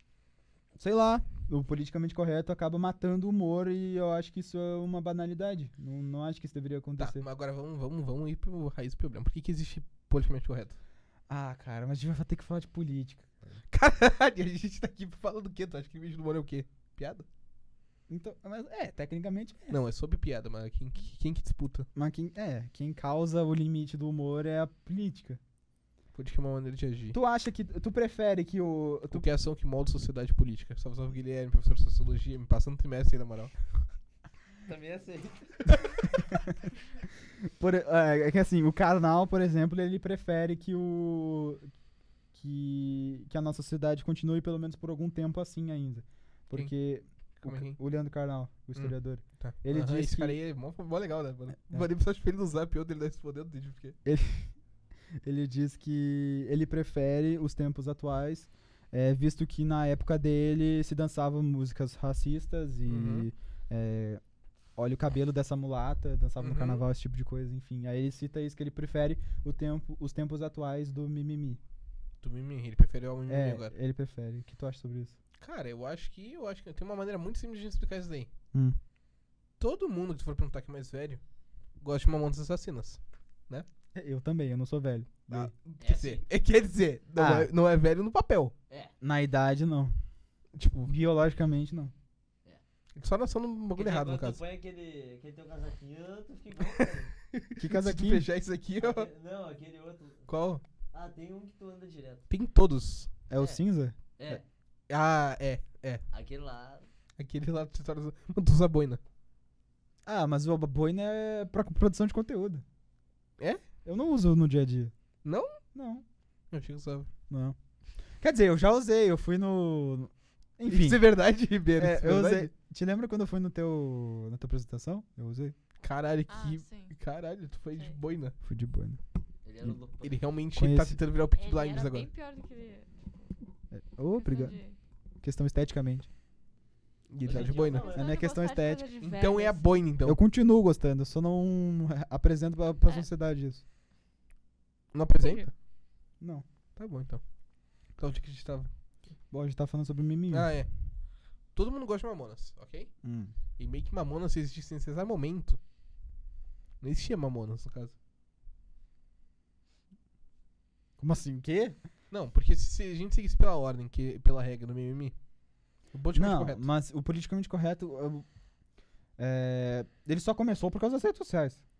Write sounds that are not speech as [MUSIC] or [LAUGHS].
sei lá, o politicamente correto acaba matando o humor e eu acho que isso é uma banalidade. Não, não acho que isso deveria Tá, acontecer. mas agora vamos, vamos, vamos ir pro raiz do problema. Por que, que existe politicamente correto? Ah, cara, mas a gente vai ter que falar de política. Caralho, a gente tá aqui falando o quê? Tu acha que o vídeo do Moro é o quê? Piada? Então, mas é, tecnicamente é. Não, é sobre piada, mas quem, que- quem que disputa? Mas quem, é, quem causa o limite do humor é a política. Política é uma maneira de agir. Tu acha que. Tu prefere que o. Tu, Tu quer ação que molda sociedade política. Salve, salve, Guilherme, professor de sociologia, me passando trimestre aí, na moral. Também é assim. aceito. por- é é que assim, o carnal, por exemplo, ele prefere que o. Que, que a nossa sociedade continue pelo menos por algum tempo assim ainda. Porque. O, Como é que- o Leandro Carnal, o historiador. Tá. Ele Aham, diz esse que- cara aí é mó, mó legal, né, mano? É. Mandei mensagem pra ele no zap ontem, ele tá respondendo, entendi por quê. Ele diz que ele prefere os tempos atuais, é, visto que na época dele se dançavam músicas racistas e. Uhum. é, olha o cabelo dessa mulata, dançava no Uhum. carnaval, esse tipo de coisa, enfim. Aí ele cita isso que ele prefere o tempo, os tempos atuais do mimimi. Do mimimi, ele preferiu ao mimimi é, Hum, agora. ele prefere. O que tu acha sobre isso? Cara, eu acho que eu acho que tem uma maneira muito simples de explicar isso daí. Hum. todo mundo que tu for perguntar que é mais velho gosta de Mamonas Assassinas. Eu também, eu não sou velho. Ah, É quer dizer, é, quer dizer não, Ah. é, não é velho no papel. Na idade, não. Tipo, Biologicamente, não. só nasceu num bagulho errado, no agora Tu caso. põe aquele, aquele teu casaquinho, tu fica igual, [LAUGHS] cara. Que Se tu [LAUGHS] casaquinho? fechar isso aqui, É. ó. Aquele- Não, aquele outro. Qual? Ah, tem um que tu anda direto. Tem todos. É o É. cinza? É, Ah, é. aquele lá. Aquele lá tu tá usa- tu usa boina. Ah, mas o boina é pra produção de conteúdo. É? Eu não uso no dia a dia. Não? Não, Eu achei que usava. não. Quer dizer, eu já usei, eu fui no. Enfim. Isso é verdade, Ribeiro. é, isso é eu verdade. usei. Te lembra quando eu fui no teu. na tua apresentação? Eu usei. Caralho, Ah, que. sim. Caralho, tu foi de Sei. boina. Fui de boina. Ele era louco. pra- Ele realmente tá Conheci. tentando virar o Pit É, Ele Blinders era agora. bem pior do que ele. É, Ô, obrigado. Questão esteticamente. E ele tá Hoje de em dia, boina. não, né? É minha questão Então é a boina, então. Eu continuo gostando, eu só não apresento pra, pra É. sociedade isso. Não apresenta? Não. Tá bom, então. Então onde que a gente tava? Bom, a gente tá falando sobre miminho. Ah, é. Todo mundo gosta de Mamonas, ok? Hum. E meio que Mamonas se existisse nesse exato momento. Não existia Mamonas, no caso. Como assim? O quê? Não, porque se, se a gente seguisse pela ordem, que, pela regra do mimimi, o podcast Não, correto. mas o politicamente correto. eu- é, ele só começou por causa das redes sociais.